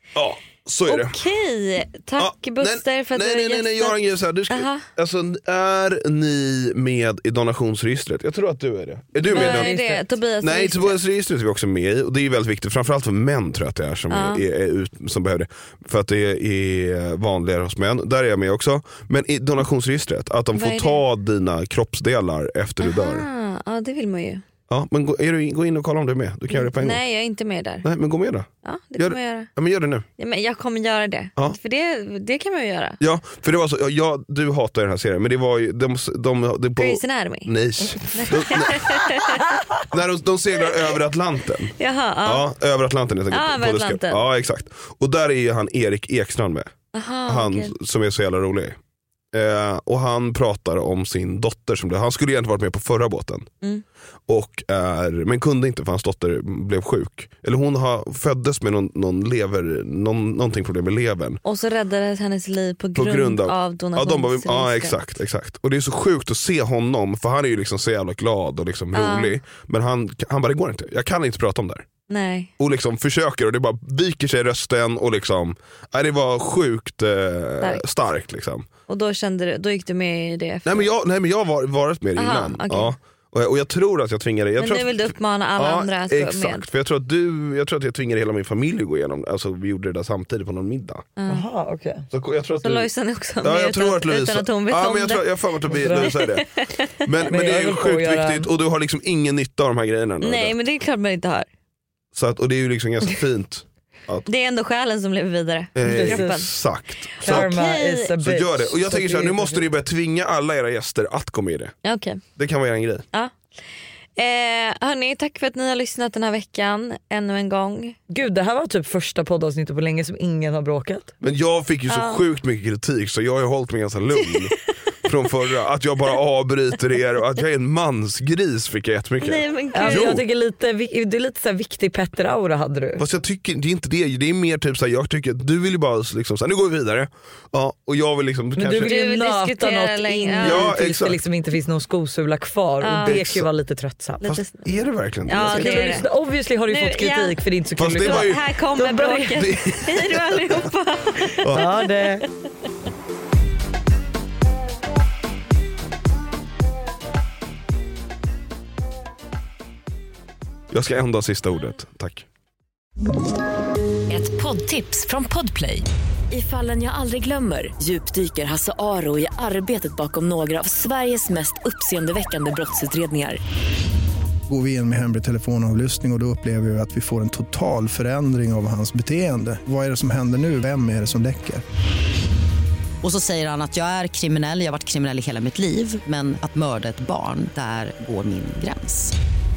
ja, så är det. Okej, tack Ja, Buster för att nej, du nej, nej, nej, jag har en grej så här. Du ska, Aha. alltså, är ni med i donationsregistret? Jag tror att du är det. Är du med i Vad är don- det? Tobias Nej, Registret. Tobiasregistret är vi också med i och det är ju väldigt viktigt. Framförallt för män tror jag att det är som, Ja. är, är ut, som behöver det. För att det är vanligare hos män. Där är jag med också. Men i donationsregistret, att de Vad är får det? ta dina kroppsdelar efter du dör. Ah, ja, det vill man ju. Ja, men gå, är du, gå in och kolla om du är med. Du kan göra det på en gång. Nej, jag är inte med där. Nej, men gå med då. Ja, det Gör kommer jag göra. Ja, men gör det nu. Ja, men jag kommer göra det. Ja. För det, det kan man ju göra. Ja, för det var så, ja, ja, du hatar den här serien men det var ju, de, de, de, på, Grey's Anatomy. Nej. De, nej. När de, de seglar över Atlanten. Jaha, ja. Ja, över Atlanten helt enkelt. Ja, över På det ska- Atlanten. Ja, exakt. Och där är ju han Erik Ekstrand med. Aha, han Ah, okej. som är så jävla rolig. Eh, och han pratar om sin dotter som blev, han skulle egentligen varit med på förra båten. Mm. Och är, men kunde inte för hans dotter blev sjuk. Eller hon har, föddes med någon, någon lever, någon, någonting problem med levern. Och så räddades hennes liv på grund, grund av, av- Ja, de bara, donationsregistret. ja exakt, exakt. Och det är så sjukt att se honom för han är ju liksom så jävla glad och liksom Ja. rolig. Men han, han bara det går inte, jag kan inte prata om det här. Nej. Och liksom försöker och det bara viker sig i rösten och liksom, nej, det var sjukt eh, starkt. liksom. Och då, kände du, då gick du med i det? efter. Nej men jag, nej, men jag har varit- varit med det Aha, innan. okej. Ja. Och, jag- och jag tror att jag tvingade, jag men tror nu att, vill du uppmana alla ja, andra att gå med? Exakt, för jag tror att du, jag tror att jag tvingade hela min familj att gå igenom, alltså vi gjorde det där samtidigt på någon middag. Jaha, okej. Så jag tror att Så du- Lojsan är också med Ja, jag utan, tror att Lovisa... utan att hon vet ja, om men jag det? tror, jag får att Tobi- Lovisa är det. Men, men, jag det är höll ju på sjukt att göra- viktigt och du har liksom ingen nytta av de här grejerna. nu. Nej men det är klart man inte har. Så att, och det är ju liksom ganska fint. Det är ändå själen som lever vidare. Eh, Kroppen. exakt. Så, att, Karma Okej. is a bitch. så gör det. Och jag tänker så här, det- nu måste ni börja tvinga alla era gäster att gå med i det. Ja, Okej. Det kan vara er grej. Eh, hörni, tack för att ni har lyssnat den här veckan ännu en gång. Gud det här var typ första poddavsnittet på länge som ingen har bråkat. Men jag fick ju så sjukt mycket kritik så jag har ju hållit mig ganska lugn. Från förra, att jag bara avbryter er och att jag är en mansgris fick jag jättemycket. Nej men gud. Alltså, Jo. jag tycker lite, vi- det är lite så här viktig Petter-aura hade du. Fast jag tycker, det är inte det, det är mer typ såhär, jag tycker att du vill ju bara liksom såhär, nu går vi vidare. Ja, och jag vill liksom Men kanske... du vill ju Du vill nöta diskutera något länge. in Ja, tills det exakt. liksom inte finns någon skosula kvar Ja. och det kan ju Exakt. vara lite tröttsamt. Lite- Fast är det verkligen det? Ja, Jag det tror- är det. Så Obviously har du ju Nu, fått kritik ja. för det är inte så Fast kul det var ju- Här kommer Då börjar- bråket. Hej då allihopa. Ja, det... Jag ska ändå ha sista ordet, tack. Ett poddtips från Podplay. I fallen jag aldrig glömmer djupdyker Hasse Aro i arbetet bakom några av Sveriges mest uppseendeväckande brottsutredningar. Går vi in med hemlig telefonavlyssning och, och då upplever vi att vi får en total förändring av hans beteende. Vad är det som händer nu? Vem är det som läcker? Och så säger han att jag är kriminell, jag har varit kriminell i hela mitt liv men att mörda ett barn, där går min gräns.